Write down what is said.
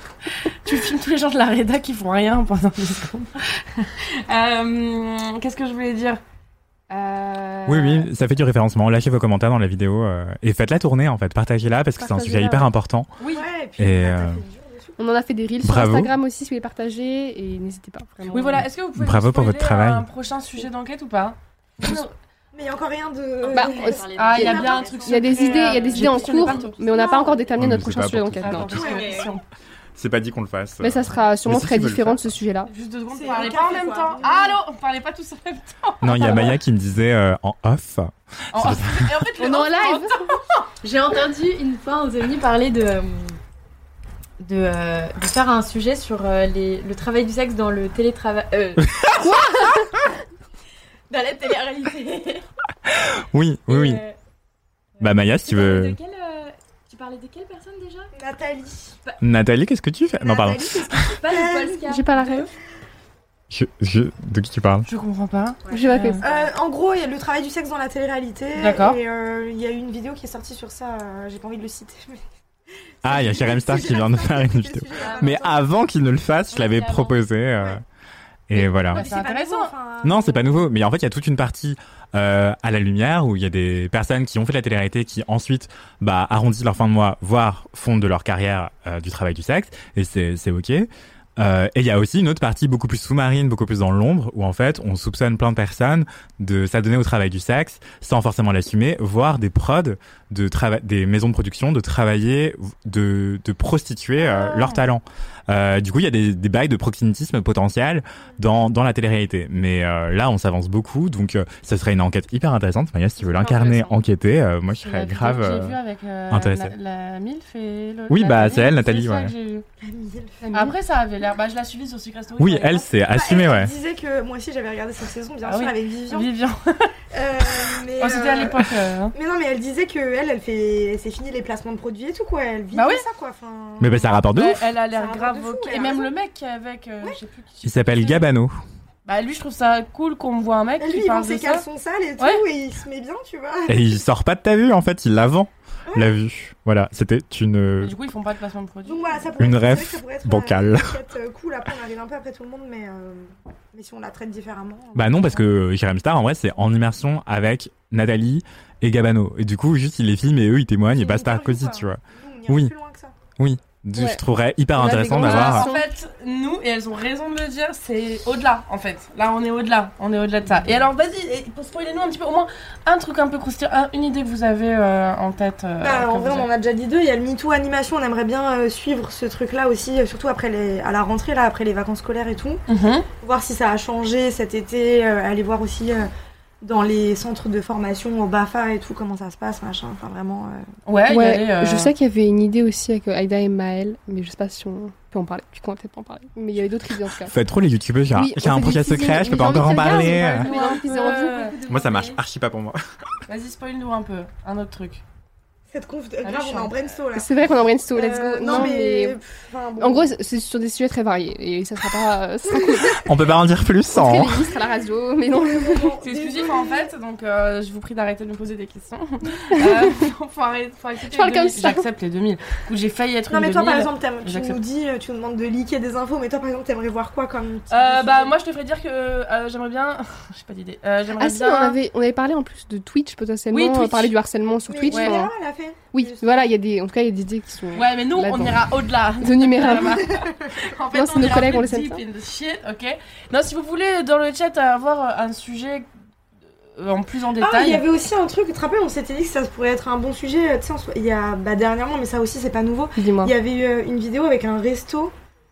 Tu filmes tous les gens de la Reda qui font rien pendant 10 secondes. Euh, Qu'est-ce que je voulais dire Euh, Oui, oui, ça fait du référencement. Lâchez vos commentaires dans la vidéo euh, et faites-la tourner, en fait. Partagez-la parce que c'est un Partagez-la, sujet hyper ouais. important. Oui. Et euh, On en a fait des reels Bravo. sur Instagram aussi, si vous les partagez, et n'hésitez pas. Vraiment. Oui, voilà. Est-ce que vous pouvez Bravo nous pour votre spoiler travail. un prochain sujet d'enquête ou pas Mais il y a encore rien de. Bah, de- on- Ah, il y a bien un truc Il y a des secret, idées, il y a euh, des j'ai idées en questionné cours, partout. mais on n'a pas encore déterminé Ouais, mais notre c'est prochain pas pour sujet d'enquête. Attends, non. parce que si on- C'est pas dit qu'on le fasse. Mais ça sera sûrement Mais si très tu veux le différent de ce sujet-là. Juste deux secondes, on parlait pas en même temps. Ah, allô, on parlait pas tous en même temps. Non, il y a Maya qui me disait euh, en off. En- Et en fait, On est en live. J'ai entendu une fois aux amis parler de euh, de, euh, de faire un sujet sur euh, les, le travail du sexe dans le télétravail. euh, Quoi Dans la télé-réalité. Oui, oui, oui. Euh, Bah Maya, si tu veux. Quelle, euh, tu parlais de quelle personne déjà Nathalie. Euh, Nathalie, qu'est-ce que tu fais Non, pardon. Pas de Polska. J'ai pas la rêve. Je, je... De qui tu parles Je comprends pas. J'ai pas fait. Euh, en gros, il y a le travail du sexe dans la télé-réalité. D'accord. Et euh, il y a eu une vidéo qui est sortie sur ça. euh, J'ai pas envie de le citer. mais- Ah, il y a Kerem Star qui vient de faire une vidéo. Mais avant qu'il ne le fasse, je l'avais proposé. euh, Et voilà. C'est intéressant. Non, c'est pas nouveau. Mais en fait, il y a toute une partie euh, à la lumière où il y a des personnes qui ont fait de la télé-réalité qui ensuite bah, arrondissent leur fin de mois, voire font de leur carrière euh, du travail du sexe. Et c'est c'est OK. Euh, et il y a aussi une autre partie beaucoup plus sous-marine, beaucoup plus dans l'ombre, où en fait on soupçonne plein de personnes de s'adonner au travail du sexe sans forcément l'assumer, voire des prods, de trava- des maisons de production de travailler, de, de prostituer Ah. euh, leur talent. Euh, du coup, il y a des, des bails de proxénétisme potentiel dans, dans la télé-réalité. Mais euh, là, on s'avance beaucoup, donc euh, ça serait une enquête hyper intéressante. Maya, si tu veux l'incarner, enquêter, euh, moi je La serais vidéo grave que euh, J'ai vu avec euh, intéressé. la, la MILF et le- Oui, la bah, Nathalie, c'est elle, Nathalie, ça ouais. que j'ai vu. Après, ça avait l'air. Bah, je la suivis sur Secret Story. Oui, par elle, exemple. c'est assumé, Bah, Elle ouais. disait que moi aussi j'avais regardé cette saison, bien Ah sûr, oui. avec Vivian. Vivian. Euh, mais, Oh, c'était à l'époque, euh, hein. Mais non, mais elle disait que elle, elle fait, c'est fini les placements de produits et tout quoi. Elle vit Bah de oui. ça quoi. Enfin, Mais bah, ça rapporte de Ouais, ouf. Elle a l'air grave. fou, ok. elle a Et même le mec avec. euh, je sais plus qui. Il s'appelle Gabano. Bah, lui, je trouve ça cool qu'on voit un mec lui qui il vend parle de ses ça. caleçons sales et tout, Ouais. et il se met bien, tu vois. Et il sort pas de ta vue, en fait, il la vend, Ah. la vue. Voilà, c'était une, euh, Du coup, ils font pas de placement de produit. Donc voilà, ça pourrait une être- c'est vrai que ref ça pourrait être, euh, bancale. une enquête, euh, cool, après on arrive un peu après tout le monde, mais, euh, mais si on la traite différemment. euh, Bah non, parce que Jerem Star, en vrai, c'est en immersion avec Nathalie et Gabano. Et du coup, juste, il les filme et eux, ils témoignent et basta, cosy, tu vois. Oui. Oui. Du- Ouais. Je trouverais hyper On a des intéressant grandes d'avoir. En fait, nous, et elles ont raison de le dire, c'est au-delà, en fait. Là, on est au-delà. On est au-delà de ça. Et alors, vas-y, et- spoilez-nous un petit peu, au moins, un truc un peu croustillant, un- une idée que vous avez euh, en tête. euh, Bah, que en vous vrai, on en avez. a déjà dit deux. Il y a le MeToo animation, on aimerait bien euh, suivre ce truc-là aussi, euh, surtout après les, à la rentrée, là, après les vacances scolaires et tout. Mhm. Voir si ça a changé cet été, euh, aller voir aussi euh, dans les centres de formation au BAFA et tout, comment ça se passe, machin. Enfin, vraiment. euh. Je sais qu'il y avait une idée aussi avec euh, Aïda et Maël, mais je sais pas si on peut en parler. Tu qu'on va peut-être pas en parler. Mais il y avait d'autres idées en tout cas. Faites trop les youtubeurs, j'ai un- Oui, on j'ai un fait projet des teasings, secret, je peux mais pas j'ai encore en envie de le parler. regarder, mais Ouais. non, c'est en euh, vous. Moi, ça marche archi pas pour moi. Vas-y, spoil-nous un peu. Un autre truc. Cette conf. Ah, grave, je on est en suis- brainstorm là. C'est vrai qu'on est en brainstorm, let's go. Euh, non, non, mais, mais. pff, enfin, bon. En gros, c'est sur des sujets très variés et ça sera pas. euh, ça sera cool. On peut pas en dire plus hein. Parce sans. que les ministres à la radio, Oh, mais non. C'est exclusif en fait, donc euh, je vous prie d'arrêter de me poser des questions. Euh, faut arrêter, faut accepter Je parle les comme 2000. ça. J'accepte les 2000. Où j'ai failli être Non, une mais toi, par 2000, exemple, t'aimes- tu j'accepte. nous dis, euh, tu nous demandes de liker des infos, mais toi, par exemple, t'aimerais voir quoi comme. type Euh, de bah sujet moi je te ferais dire que euh, j'aimerais bien. J'ai pas d'idée. Euh, j'aimerais Ah si, on bien. avait, on avait parlé en plus de Twitch potentiellement, Oui, Twitch. Ah, on parlait du harcèlement sur Mais Twitch. ouais. enfin, Vera l'a fait. Oui, voilà, il y a des, en tout cas, il y a des idées qui sont. Ouais, mais nous on là-dedans. ira au-delà. De numéraire. en fait, Non, c'est on nos ira collègues, plus on les aime deep in the shit, ok. Non, si vous voulez dans le chat avoir un sujet euh, en plus en détail. Ah, il y avait aussi un truc, tu te rappelles, on s'était dit que ça pourrait être un bon sujet, euh, tu sais, on se- il y a bah, dernièrement, mais ça aussi c'est pas nouveau. Il Dis-moi. y avait eu euh, une vidéo avec un resto.